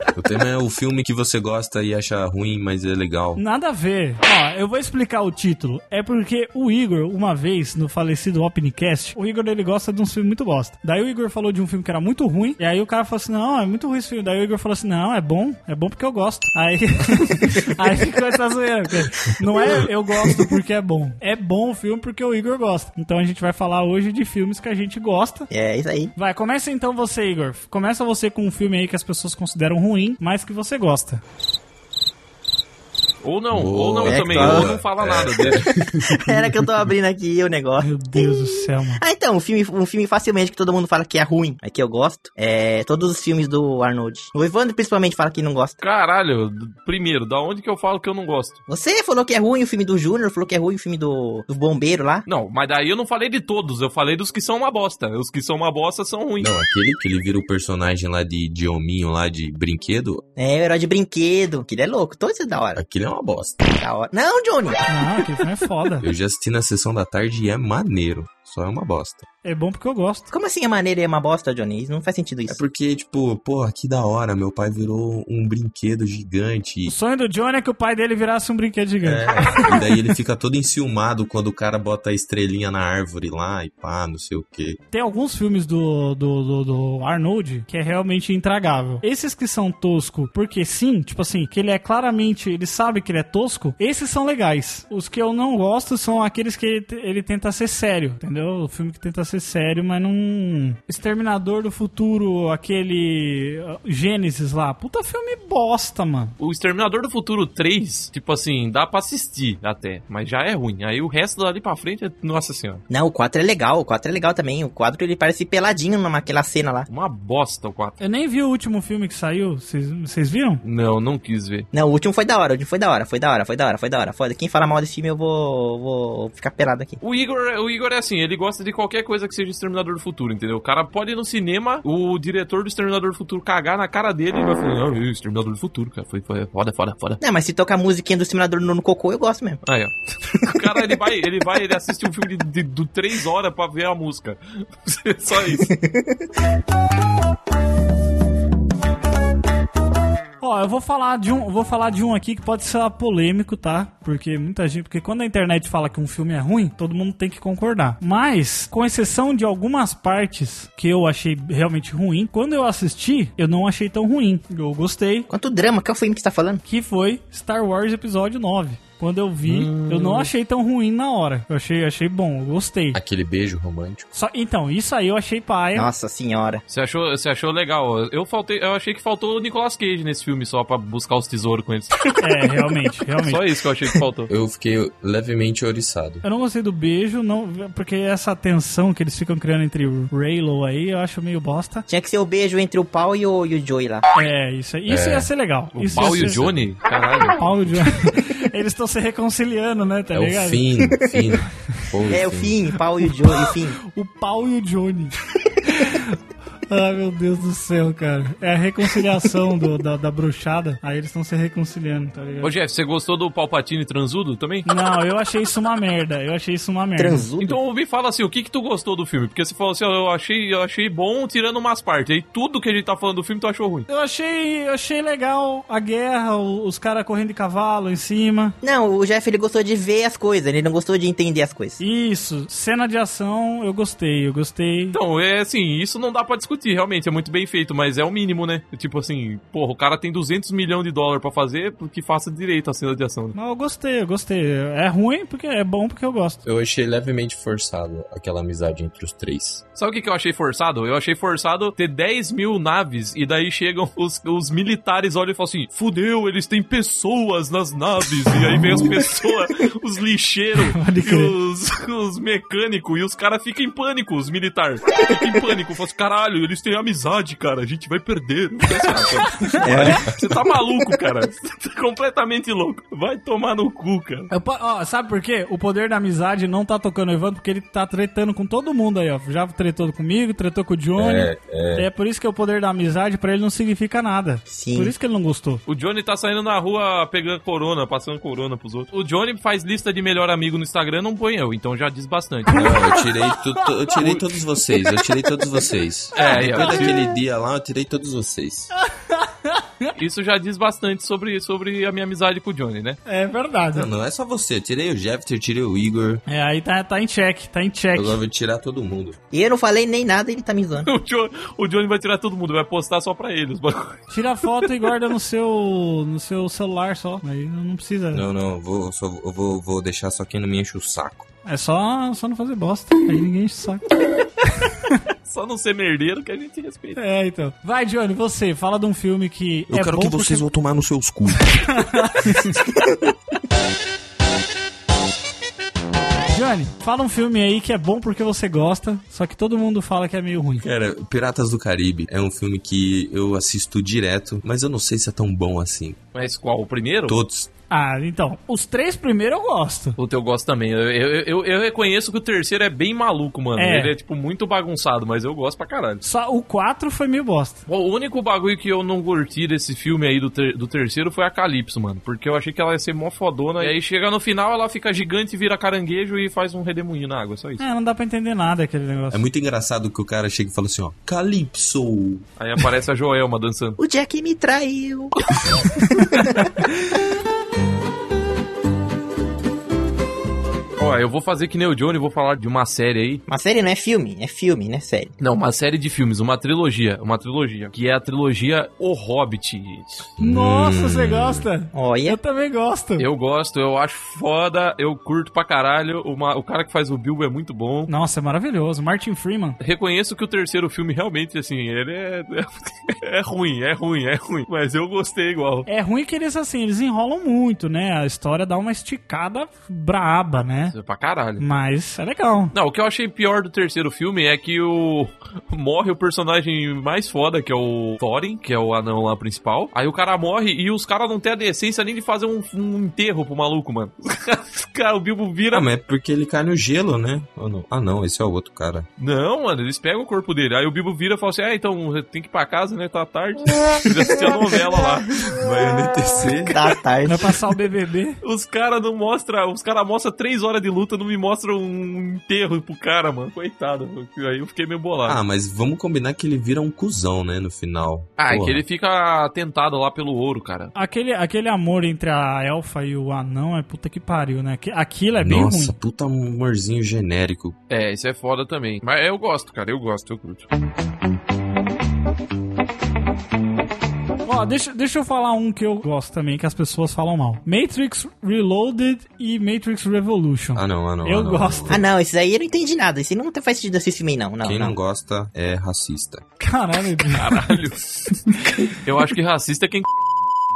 O tema é o filme que você gosta e acha ruim, mas é legal. Nada a ver. Ó, eu vou explicar o título. É porque o Igor, uma vez, no falecido Opencast, o Igor ele gosta de um filme muito bosta. Daí o Igor falou de um filme que era muito ruim. E aí o cara falou assim: não, é muito ruim esse filme. Daí o Igor falou assim: não, é bom, é bom porque eu gosto. Aí, aí ficou essa zoeira. porque Não é eu gosto porque é bom. É bom o filme porque o Igor gosta. Então a gente vai falar hoje de filmes que a gente gosta. É isso aí. Vai, começa então você, Igor. Começa você com um filme aí que as pessoas consideram ruim, mas que você gosta. Ou não, Boa, ou não é eu que também. tá. Ou não fala nada. deixa. Era que eu tô abrindo aqui o negócio. Meu Deus do céu, mano. Ah, então, um filme, um filme facilmente que todo mundo fala que é ruim, é que eu gosto, é todos os filmes do Arnold. O Evandro principalmente fala que não gosta. Caralho, primeiro, da onde que eu falo que eu não gosto? Você falou que é ruim o filme do Júnior, falou que é ruim o filme do, do Bombeiro lá. Não, mas daí eu não falei de todos, eu falei dos que são uma bosta. Os que são uma bosta são ruins. Não, aquele que ele vira o personagem lá de de hominho lá de brinquedo, É, o herói de brinquedo, que ele é louco, todo isso é da hora, aquele é uma bosta. da hora. Tá Não, Johnny! Não, aquele filme é foda. Eu já assisti na sessão da tarde e é maneiro. Só é uma bosta. É bom porque eu gosto. Como assim a maneira é uma bosta, Johnny? Isso Não faz sentido É isso. porque, tipo, porra, que da hora. Meu pai virou um brinquedo gigante. O sonho do Johnny é que o pai dele virasse um brinquedo gigante. É, e daí ele fica todo enciumado quando o cara bota a estrelinha na árvore lá e pá, não sei o quê. Tem alguns filmes do, do, do, do Arnold que é realmente intragável. Esses que são tosco, porque sim, tipo assim, que ele é claramente, ele sabe que ele é tosco, esses são legais. Os que eu não gosto são aqueles que ele, te- ele tenta ser sério, entendeu? O filme que tenta ser sério, mas não. Exterminador do Futuro, aquele. uh, Gênesis lá. Puta filme bosta, mano. O Exterminador do Futuro 3, tipo assim, dá pra assistir até, mas já é ruim. Aí o resto dali pra frente é. Nossa senhora, Não, o 4 é legal, o 4 é legal também. O 4 ele parece peladinho naquela cena lá. uma bosta o 4. Eu nem vi o último filme que saiu, vocês vocês viram? Não, não quis ver. Não, o último foi da hora, o último foi da hora, foi da hora, foi da hora, foi da hora. Foda, quem fala mal desse filme eu vou, vou ficar pelado aqui. O Igor, o Igor é assim, ele, ele gosta de qualquer coisa que seja Exterminador do Futuro, entendeu? O cara pode ir no cinema, o diretor do Exterminador do Futuro cagar na cara dele e vai falar, não, ih, Exterminador do Futuro, cara, foi, foi foda, foda, foda. Não, mas se tocar a musiquinha do Exterminador no, no cocô, eu gosto mesmo. Aí, ó. O cara, ele vai, ele vai, ele assiste um filme de, de, do três horas pra ver a música. É Só isso. Ó, eu vou falar de um, vou falar de um aqui que pode ser polêmico, tá? Porque muita gente, porque quando a internet fala que um filme é ruim, todo mundo tem que concordar. Mas, com exceção de algumas partes que eu achei realmente ruim, quando eu assisti, eu não achei tão ruim. Eu gostei, Quanto drama, que é o filme que você tá falando? que foi Star Wars episódio 9. Quando eu vi, eu não achei tão ruim na hora. Eu achei, achei bom, eu gostei. Aquele beijo romântico. Só, então, isso aí eu achei paia. Nossa senhora. Você achou, você achou legal, ó. Eu, faltei, eu achei que faltou o Nicolas Cage nesse filme só pra buscar os tesouros com eles. É, realmente, realmente. Só isso que eu achei que faltou. Eu fiquei levemente oriçado. Eu não gostei do beijo, não, porque essa tensão que eles ficam criando entre o Raylo aí, eu acho meio bosta. Tinha que ser o beijo entre o pau e o, e o Joey lá. É, isso, aí- isso É. ia ser legal. O isso Mal ia e o ser- Johnny? Caralho. Paul e o Johnny. Eles estão se reconciliando, né, tá é ligado? o fim, fim. Pô, É, o fim, pau e o Joey, o fim. O Paul e o Johnny. Ai, meu Deus do céu, cara. É a reconciliação do- da, da bruxada. Aí eles estão se reconciliando, tá ligado? Ô, Jeff, você gostou do Palpatine transudo também? Não, eu achei isso uma merda. Eu achei isso uma merda. Transudo. Então me fala assim, o que que tu gostou do filme? Porque você falou assim, ó, eu achei, eu achei bom tirando umas partes. Aí tudo que a gente tá falando do filme tu achou ruim. Eu achei, eu achei legal a guerra, o- os caras correndo de cavalo em cima. Não, o Jeff ele gostou de ver as coisas, ele não gostou de entender as coisas. Isso, cena de ação, eu gostei, eu gostei. Então, é assim, isso não dá pra discutir, realmente, é muito bem feito, mas é o mínimo, né? Tipo assim, porra, o cara tem 200 milhões de dólares pra fazer, porque faça direito a cena de ação. né? Não, eu gostei, eu gostei. É ruim porque é bom porque eu gosto. Eu achei levemente forçado aquela amizade entre os três. Sabe o que, que eu achei forçado? Eu achei forçado ter 10 mil naves e daí chegam os, os militares, olham e falam assim: fudeu, eles têm pessoas nas naves. E aí vem as pessoas, os lixeiros, Pode e crer. os, os mecânicos, e os caras ficam em pânico, os militares. Ficam em pânico. Falam assim: caralho, eles têm amizade, cara, a gente vai perder. É. Você tá maluco, cara. Você tá completamente louco. Vai tomar no cu, cara. Eu po- ó, sabe por quê? O poder da amizade não tá tocando o Evandro porque ele tá tretando com todo mundo aí, ó. Já tretou comigo, tretou com o Johnny. É, é. por isso que o poder da amizade pra ele não significa nada. Sim. Por isso que ele não gostou. O Johnny tá saindo na rua pegando corona, passando corona pros outros. O Johnny faz lista de melhor amigo no Instagram, não põe eu, então já diz bastante. Não, eu tirei, tu- tu- eu tirei todos vocês, eu tirei todos vocês. É, Depois eu- daquele dia lá, eu tirei todos vocês. Isso já diz bastante sobre, sobre a minha amizade com o Johnny, né? É verdade. Não, não é só você, eu tirei o Jeff, eu tirei o Igor. É, aí tá, tá em check, tá em check. Agora eu vou tirar todo mundo. E eu não falei nem nada, ele tá me zoando. O Johnny, o Johnny vai tirar todo mundo, vai postar só pra ele os bagulhos. Tira a foto e guarda no seu, no seu celular só. Aí não precisa. Não, não, eu vou, só, eu vou, vou deixar só quem não me enche o saco. É só, só não fazer bosta. Aí ninguém enche o saco. Só não ser merdeiro que a gente respeita. É, então. Vai, Johnny, você, fala de um filme que. Eu é quero bom que vocês porque... vão tomar nos seus cus. Johnny, fala um filme aí que é bom porque você gosta, só que todo mundo fala que é meio ruim. Cara, Piratas do Caribe é um filme que eu assisto direto, mas eu não sei se é tão bom assim. Mas qual? O primeiro? Todos. Ah, então. Os três primeiros eu gosto. O teu gosto também. Eu, eu, eu- eu reconheço que o terceiro é bem maluco, mano. É. Ele é, tipo, muito bagunçado, mas eu gosto pra caralho. Só o quatro foi meio bosta. Bom, o único bagulho que eu não curti desse filme aí do, ter- do terceiro foi a Calypso, mano. Porque eu achei que ela ia ser mó fodona. E aí chega no final, ela fica gigante, vira caranguejo e faz um redemoinho na água. Só isso. É, não dá pra entender nada aquele negócio. É muito engraçado que o cara chega e fala assim, ó, Calypso. Aí aparece a Joelma dançando. O Jack me traiu. Ó, eu vou fazer que nem o Johnny, vou falar de uma série aí. Mas série não é filme, é filme, né? Série. Não, uma série de filmes, uma trilogia. Uma trilogia. Que é a trilogia O Hobbit. Nossa, você gosta? Olha, Eu também gosto. Eu gosto, eu acho foda, eu curto pra caralho. Uma- o cara que faz o Bilbo é muito bom. Nossa, é maravilhoso. Martin Freeman. Reconheço que o terceiro filme realmente, assim, ele é. É ruim, é ruim, é ruim. Mas eu gostei igual. É ruim que eles, assim, eles enrolam muito, né? A história dá uma esticada braba, né? rápido pra caralho. Mas é legal. Não, o que eu achei pior do terceiro filme é que o morre o personagem mais foda, que é o Thorin, que é o anão lá principal. Aí o cara morre e os caras não têm a decência nem de fazer um, um enterro pro maluco, mano. cara, o Bilbo vira. Ah, mas é porque ele cai no gelo, né? Ou não? Ah, não, esse é o outro cara. Não, mano, eles pegam o corpo dele. Aí o Bilbo vira e fala assim: "Ah, então tem que ir pra casa, né? Tá tarde". Já assistiu a novela lá. Vai NTC. Tá tarde. Vai passar o BBB. Os caras não mostram, os caras mostram três horas de luta, não me mostram um enterro pro cara, mano. Coitado, mano. aí eu fiquei meio bolado. Ah, mas vamos combinar que ele vira um cuzão, né, no final. Ah, é Porra. que ele fica tentado lá pelo ouro, cara. Aquele, aquele amor entre a elfa e o anão é puta que pariu, né? Aqui- Aquilo é bem Nossa, ruim. puta amorzinho genérico. É, isso é foda também. Mas eu gosto, cara, eu gosto, eu curto. Ó, deixa, deixa eu falar um que eu gosto também, que as pessoas falam mal. Matrix Reloaded e Matrix Revolution. Ah, não, ah, não. Eu ah, não, gosto. não, Ah, não, esse daí eu não entendi nada. Esse não faz sentido assistir filme, aí, não. não. não Quem não. não gosta é racista. Caralho, bicho. Caralho. Eu acho que racista é quem.